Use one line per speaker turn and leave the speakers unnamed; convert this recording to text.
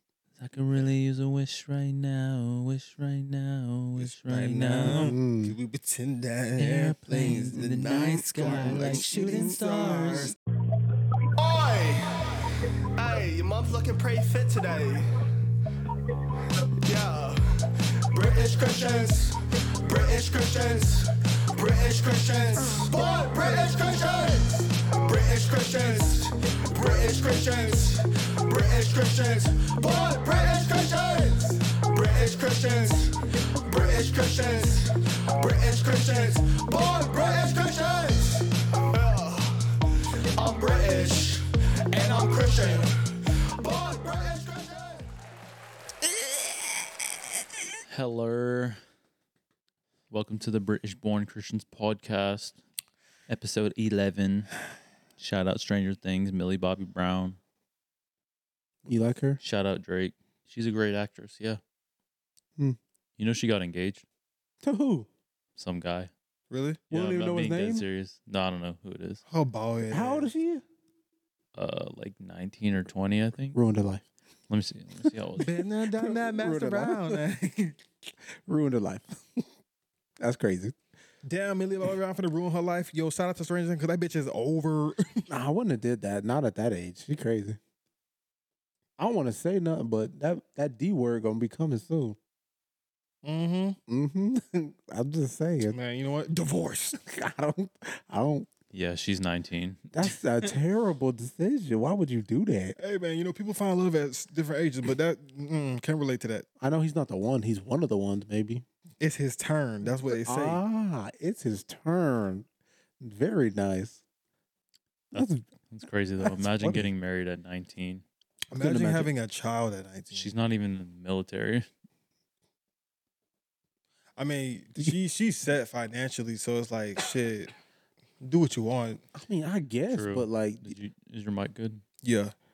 I could really use a wish right now, wish right now, wish right now.
Mm.
Can we pretend that airplanes in the night sky are like shooting stars?
Oi! Hey, your mom's looking pretty fit today. Yeah. British Christians. British Christians. British Christians. Boy, British Christians. British Christians. British Christians. British Christians. Boy, British Christians. British Christians. British Christians. British Christians. Boy, British Christians. Yeah. I'm British and I'm Christian. Born British Christian.
Hello. Welcome to the British Born Christians podcast, episode 11. Shout out Stranger Things, Millie Bobby Brown.
You like her?
Shout out Drake. She's a great actress, yeah.
Hmm.
You know she got engaged?
To who?
Some guy.
Really?
We don't
I'm
even
not
know his
being dead
name?
serious. No, I don't know who it is.
How about it?
How old is she?
Uh, like 19 or 20, I think.
Ruined her life.
Let me see. Let me see how old.
Been there, done that, Master
Ruined her
Brown. eh?
Ruined her life. That's crazy.
Damn, Millie Bobby Brown for the ruin her life. Yo, shout out to Stranger Things because that bitch is over.
Nah, I wouldn't have did that. Not at that age. She crazy. I don't want to say nothing, but that that D word gonna be coming soon.
Mm-hmm.
Mm-hmm. I'm just saying.
Man, you know what? Divorce.
I don't. I don't.
Yeah, she's 19.
That's a terrible decision. Why would you do that?
Hey man, you know people find love at s- different ages, but that mm, can't relate to that.
I know he's not the one. He's one of the ones, maybe.
It's his turn. That's what they say.
Ah, it's his turn. Very nice. That's
That's crazy though.
That's
Imagine
funny.
getting married at 19.
imagine,
imagine.
having a child at nineteen.
She's not even in the military.
I mean, she she's set financially, so it's like shit. Do what you want.
I mean, I guess,
True.
but like
Did you, is your mic good?
Yeah,